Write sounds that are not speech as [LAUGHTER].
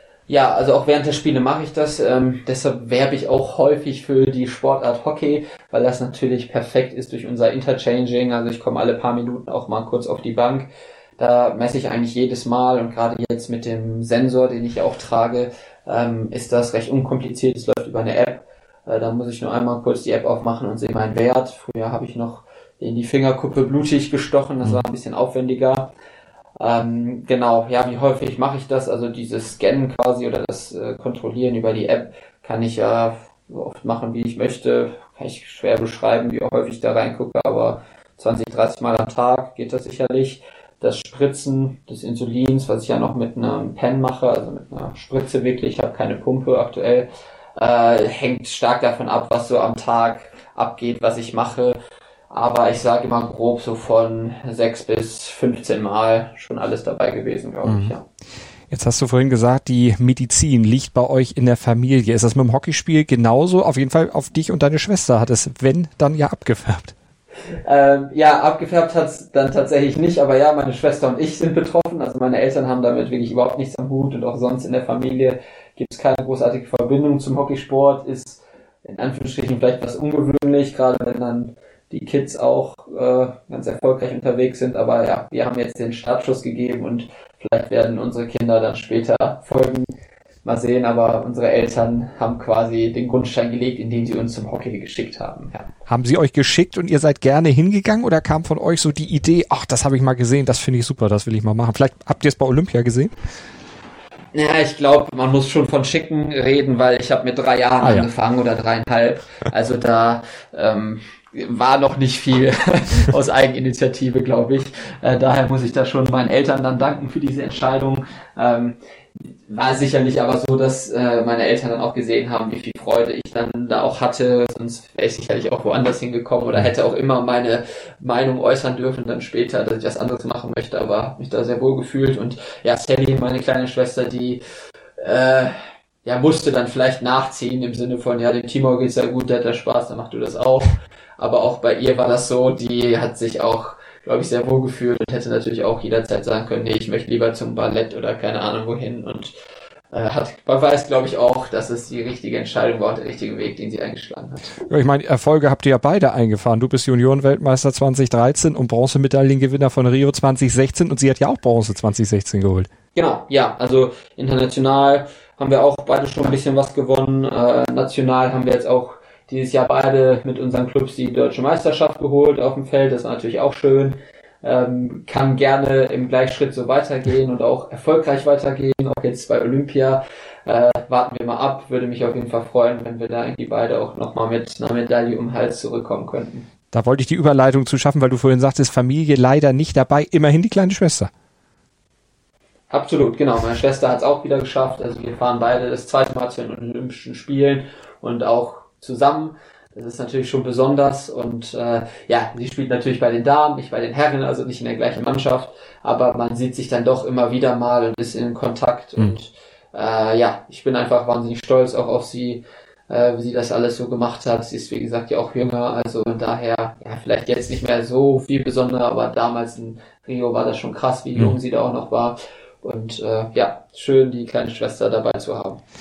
Ja, also auch während der Spiele mache ich das. Ähm, deshalb werbe ich auch häufig für die Sportart Hockey, weil das natürlich perfekt ist durch unser Interchanging. Also ich komme alle paar Minuten auch mal kurz auf die Bank da messe ich eigentlich jedes Mal und gerade jetzt mit dem Sensor, den ich auch trage, ähm, ist das recht unkompliziert. Es läuft über eine App. Äh, da muss ich nur einmal kurz die App aufmachen und sehe meinen Wert. Früher habe ich noch in die Fingerkuppe blutig gestochen. Das war ein bisschen aufwendiger. Ähm, genau, ja, wie häufig mache ich das? Also dieses Scannen quasi oder das äh, Kontrollieren über die App kann ich ja so oft machen, wie ich möchte. Kann ich schwer beschreiben, wie häufig ich da reingucke, aber 20, 30 Mal am Tag geht das sicherlich das Spritzen des Insulins, was ich ja noch mit einem Pen mache, also mit einer Spritze wirklich, ich habe keine Pumpe aktuell, äh, hängt stark davon ab, was so am Tag abgeht, was ich mache. Aber ich sage immer grob so von sechs bis 15 Mal schon alles dabei gewesen, glaube mhm. ich, ja. Jetzt hast du vorhin gesagt, die Medizin liegt bei euch in der Familie. Ist das mit dem Hockeyspiel genauso? Auf jeden Fall auf dich und deine Schwester hat es, wenn, dann ja abgefärbt. Ähm, ja, abgefärbt hat's dann tatsächlich nicht, aber ja, meine Schwester und ich sind betroffen. Also meine Eltern haben damit wirklich überhaupt nichts am Hut und auch sonst in der Familie gibt es keine großartige Verbindung zum Hockeysport. Ist in Anführungsstrichen vielleicht was ungewöhnlich, gerade wenn dann die Kids auch äh, ganz erfolgreich unterwegs sind. Aber ja, wir haben jetzt den Startschuss gegeben und vielleicht werden unsere Kinder dann später folgen. Mal sehen, aber unsere Eltern haben quasi den Grundstein gelegt, indem sie uns zum Hockey geschickt haben. Ja. Haben sie euch geschickt und ihr seid gerne hingegangen oder kam von euch so die Idee, ach, das habe ich mal gesehen, das finde ich super, das will ich mal machen. Vielleicht habt ihr es bei Olympia gesehen? Ja, ich glaube, man muss schon von Schicken reden, weil ich habe mit drei Jahren ah, angefangen ja. oder dreieinhalb. Also da ähm, war noch nicht viel [LAUGHS] aus Eigeninitiative, glaube ich. Äh, daher muss ich da schon meinen Eltern dann danken für diese Entscheidung. Ähm, war sicherlich aber so, dass äh, meine Eltern dann auch gesehen haben, wie viel Freude ich dann da auch hatte. Sonst wäre ich sicherlich auch woanders hingekommen oder hätte auch immer meine Meinung äußern dürfen dann später, dass ich was anderes machen möchte, aber mich da sehr wohl gefühlt. Und ja, Sally, meine kleine Schwester, die äh, ja, musste dann vielleicht nachziehen im Sinne von, ja, dem Timor geht's ja gut, der hat da Spaß, dann mach du das auch. Aber auch bei ihr war das so, die hat sich auch glaube ich, sehr wohl gefühlt und hätte natürlich auch jederzeit sagen können, nee, ich möchte lieber zum Ballett oder keine Ahnung wohin und äh, hat, man weiß, glaube ich, auch, dass es die richtige Entscheidung war, der richtige Weg, den sie eingeschlagen hat. Ich meine, Erfolge habt ihr ja beide eingefahren. Du bist Juniorenweltmeister 2013 und Bronzemedaillengewinner von Rio 2016 und sie hat ja auch Bronze 2016 geholt. Genau, ja, also international haben wir auch beide schon ein bisschen was gewonnen. Äh, national haben wir jetzt auch dieses Jahr beide mit unseren Clubs die deutsche Meisterschaft geholt auf dem Feld. Das war natürlich auch schön. Ähm, kann gerne im Gleichschritt so weitergehen und auch erfolgreich weitergehen, auch jetzt bei Olympia. Äh, warten wir mal ab. Würde mich auf jeden Fall freuen, wenn wir da irgendwie beide auch nochmal mit einer Medaille um den Hals zurückkommen könnten. Da wollte ich die Überleitung zu schaffen, weil du vorhin sagtest, Familie leider nicht dabei, immerhin die kleine Schwester. Absolut, genau. Meine Schwester hat es auch wieder geschafft. Also wir fahren beide das zweite Mal zu den Olympischen Spielen und auch zusammen. Das ist natürlich schon besonders und äh, ja, sie spielt natürlich bei den Damen, nicht bei den Herren, also nicht in der gleichen Mannschaft, aber man sieht sich dann doch immer wieder mal und ist in Kontakt mhm. und äh, ja, ich bin einfach wahnsinnig stolz auch auf sie, äh, wie sie das alles so gemacht hat. Sie ist wie gesagt ja auch jünger, also daher ja vielleicht jetzt nicht mehr so viel besonder, aber damals in Rio war das schon krass, wie jung mhm. sie da auch noch war und äh, ja, schön die kleine Schwester dabei zu haben.